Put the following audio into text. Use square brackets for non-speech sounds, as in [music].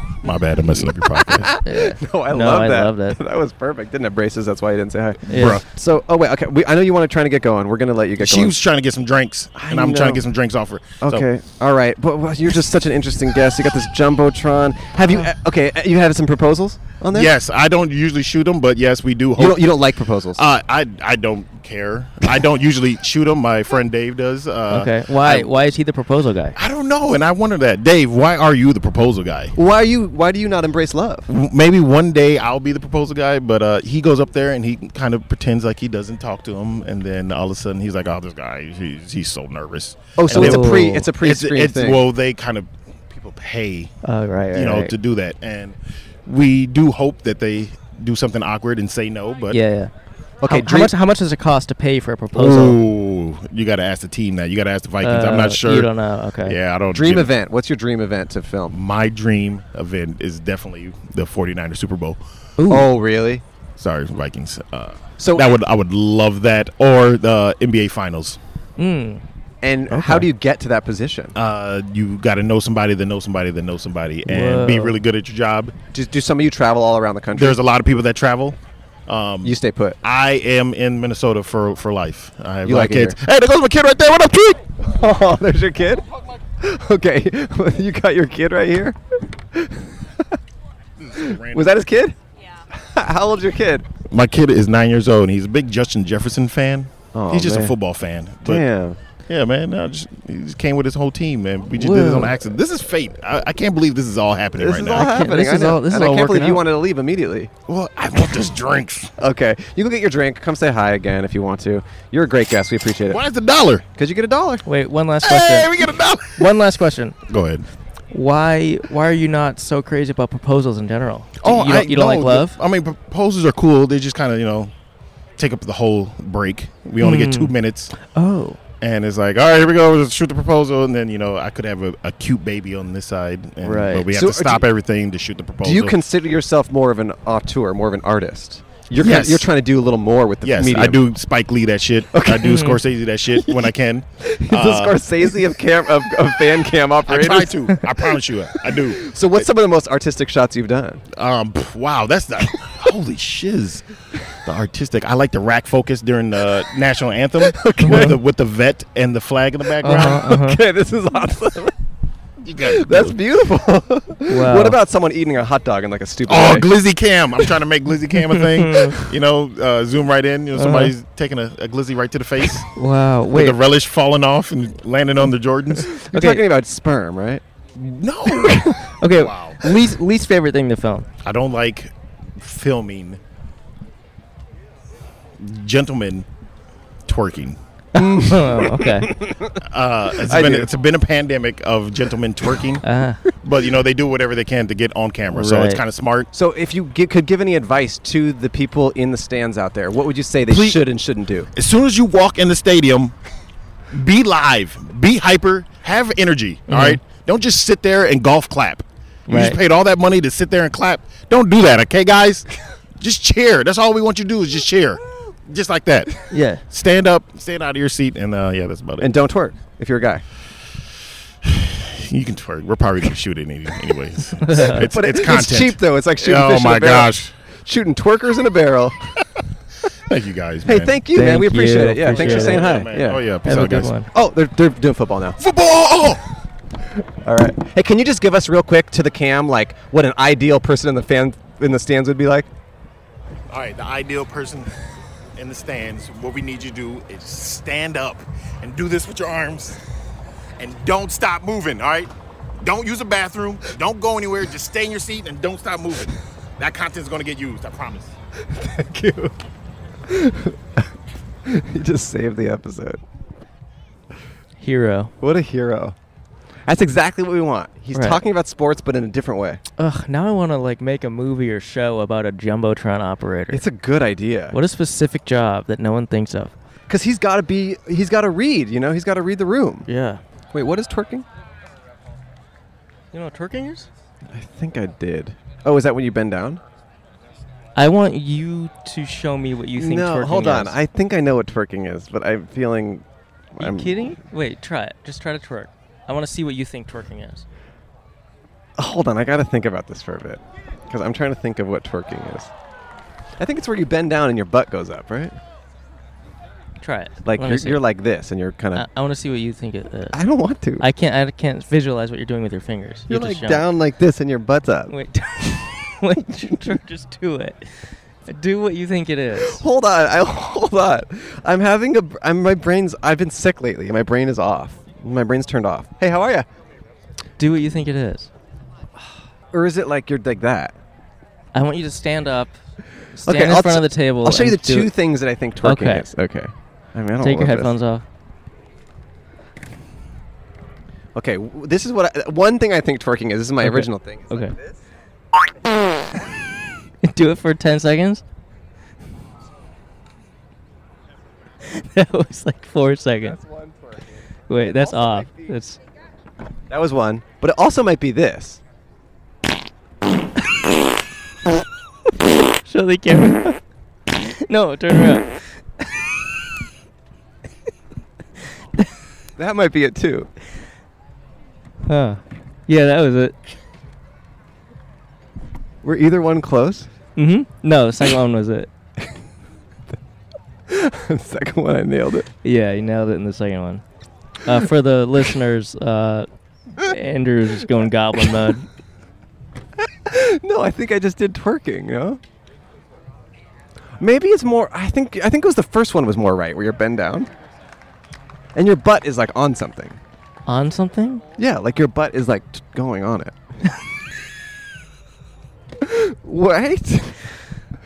My bad, I'm messing up your podcast. Yeah. Oh, I No, love I that. love that. [laughs] that was perfect. Didn't have braces. That's why you didn't say hi. Yeah. Bruh. So, oh wait, okay. We, I know you want to try to get going. We're gonna let you get She going. was trying to get some drinks, and I I'm trying know. to get some drinks off her. So- Okay, all right. But well, you're just such an interesting guest. You got this jumbotron. Have you? uh, Okay, uh, you have some proposals on there. Uh-huh. Yes, I don't usually shoot them, but yes, we do. Hope. You don't. You don't like proposals. uh, I I don't care. I don't usually shoot them. My friend Dave does. Uh, [laughs] Okay. Why I, why is he the proposal guy? I don't know, and I wonder that Dave. Why are you the proposal guy? why are you? Why do you not embrace love? W- Maybe one day I'll be the proposal guy, but uh, he goes up there and he kind of pretends like he doesn't talk to him, and then all of a sudden he's like, "Oh, this guy, he's, he's so nervous." Oh, so And it's a then- pre. It's a it's, pre-screen it's- thing. Well, they kind of people pay Oh right. right you know right. to do that, and we do hope that they do something awkward and say no, but yeah. yeah. okay, How, how dream, much how much does it cost to pay for a proposal? Ooh, you got to ask the team that. You got to ask the Vikings. I'm Uh, not sure. You don't know. Okay. Yeah, I don't. dream get it. event. What's your dream event to film? My dream event is definitely the 49er Super Bowl. Ooh. Oh, really? Sorry, Vikings. Uh, So- so that would I would love that or the NBA Finals. Mm. And how do you get to that position? Uh, you got to know somebody that knows somebody that knows somebody and be Whoa. really good at your job. Do, do some of you travel all around the country? There's a lot of people that travel. Um, you stay [laughs] put. [laughs] I am in Minnesota for for life. I have You my like it kids. here. Hey, there goes my kid right there. What up, kid? Oh, there's your kid. [laughs] Okay, [laughs] you got your kid right here. Was that his kid? Yeah. [laughs] How old's your kid? my kid is nine years old and he's a big Justin Jefferson fan. Oh, he's just man. a football fan. But Damn. Yeah, man. No, just, he just came with his whole team, man. We just did this on Whoa. accident. This is fate. I, I can't believe this is all happening This right is now. all I can't- happening. this I is know. all- this is and I all can't believe working you out. wanted to leave immediately. well, I want this drinks. Okay, you go get your drink. Come say hi again if you want to. You're a great guest. We appreciate it. Why is the dollar? Because you get a dollar. Wait. One last Hey, question. we get a dollar. One last question. Go ahead. Why why are you not so crazy about proposals in general? Do- you don't, Oh, I- you don't no, like love? I mean, proposals are cool. They just kind of, you know, take up the whole break. We only get two Hmm. minutes, Oh. and it's like, all right, here we go. Let's shoot the proposal, and then you know, I could have a, a cute baby on this side, and, Right. But we have So to do- stop everything to shoot the proposal. Do you consider yourself more of an auteur, more of an artist? You're Yes. you're trying to do a little more with the Yes, medium. Mm-hmm. I do Spike Lee that shit. I do Scorsese that shit when I can. [laughs] the Uh, Scorsese of cam of, of fan cam [laughs] I operators. try to. I promise you, I do. [laughs] So what's some of the most artistic shots you've done? Um, pff, wow, that's the [laughs] holy shiz. The artistic. I like the rack focus during the national anthem with, the, with the vet and the flag in the background. Okay, this is awesome. [laughs] [laughs] You got it. uh-huh. That's beautiful. Oh, Wow. What about someone eating a hot dog in like a stupid Oh, way? Glizzy Cam! I'm trying to make Glizzy Cam a thing. you know, uh, zoom right in. You know, somebody's taking a, a Glizzy right to the face. Wow. with Wait. the relish falling off and landing on the Jordans. You're okay. talking about sperm, right? No, Okay. Wow. Least least favorite thing to [laughs] film. I don't like filming gentlemen twerking. oh, okay. Uh, it's I been do. it's been a pandemic of gentlemen [laughs] twerking, Ah, but you know they do whatever they can to get on camera, so it's Right. kind of smart. So, if you gi- could give any advice to the people in the stands out there, what would you say they Please- should and shouldn't do? As soon as you walk in the stadium, be live, be hyper, have energy. all right, don't just sit there and golf clap. You just Right. paid all that money to sit there and clap. Don't do that, okay, guys? [laughs] just cheer. That's all we want you to do is just cheer, just like that. yeah. Stand up, stand out of your seat, and uh, yeah, that's about it. And don't twerk if you're a guy. You can twerk. We're probably gonna shoot it any- [laughs] anyways. it's, But it's it- content. It's cheap though. It's like shooting Oh fish in my a barrel. gosh! Shooting twerkers in a barrel. Thank you guys. Hey, man. thank you, man. Thank We appreciate you. it. Yeah, thanks for Appreciate saying it. Yeah, hi. man. Yeah. Oh yeah. Peace Have a out, good guys. one. Oh, they're, they're doing football now. Football. All right. Hey, can you just give us real quick to the cam, like what an ideal person in the fan in the stands would be like? All right, the ideal person in the stands. What we need you to do is stand up and do this with your arms, and don't stop moving. All right, don't use a bathroom. Don't go anywhere. Just stay in your seat and don't stop moving. That content's gonna get used. [laughs] I promise. Thank you. [laughs] you just saved the episode. Hero. What a hero. That's exactly what we want. He's Right. talking about sports, but in a different way. Ugh, now I want to like make a movie or show about a jumbotron operator. It's a good idea. what a specific job that no one thinks of. Because he's got to be, he's got to read. You know, he's got to read the room. Yeah. Wait, what is twerking? You know what twerking is? I think I did. Oh, is that when you bend down? I want you to show me what you think no, twerking hold on. is. I think I know what twerking is, but I'm feeling. Are you I'm- kidding? Wait, try it. Just try to twerk. I want to see what you think twerking is. Hold on, I gotta think about this for a bit because I'm trying to think of what twerking is. I think it's where you bend down and your butt goes up, right? Try it. Like Let me you're, see. you're like this, and you're kind of. I, want to see what you think it is. I don't want to. I can't. I can't visualize what you're doing with your fingers. you're You like just show me. down like this, and your butt's up. Wait. [laughs] Wait. just- Just do it. Do what you think it is. Hold on, I [laughs] hold on. I'm having a. I'm my brain's. I've been sick lately. My brain is off. My brain's turned off. Hey, how are you? Do what you think it is. Or is it like you're like that? I want you to stand up, stand in I'll front of t- the table. I'll show you the and do two it. things that I think twerking Okay. is. Okay. I mean, I don't Take your love this. headphones off. Okay, w- this is what I, one thing I think twerking is. This is my Okay. original thing. It's like Okay. this. [laughs] do it for 10 seconds. [laughs] that was like four seconds. Wait, that's off. That's That was one, but it also might be this. show the camera. [laughs] no, turn around. That might be it too. Huh. Yeah, that was it. Were either one close? [laughs] Mm-hmm. No, the second one was it. Second one, I nailed it. Yeah, you nailed it in the second one. Uh, for the listeners, uh, Andrew's just going goblin mode. No, I think I just did twerking. You know? Maybe it's more. I think I think it was the first one was more right, where you're bend down, and your butt is like on something. On something? Yeah, like your butt is like t- going on it. [laughs] what?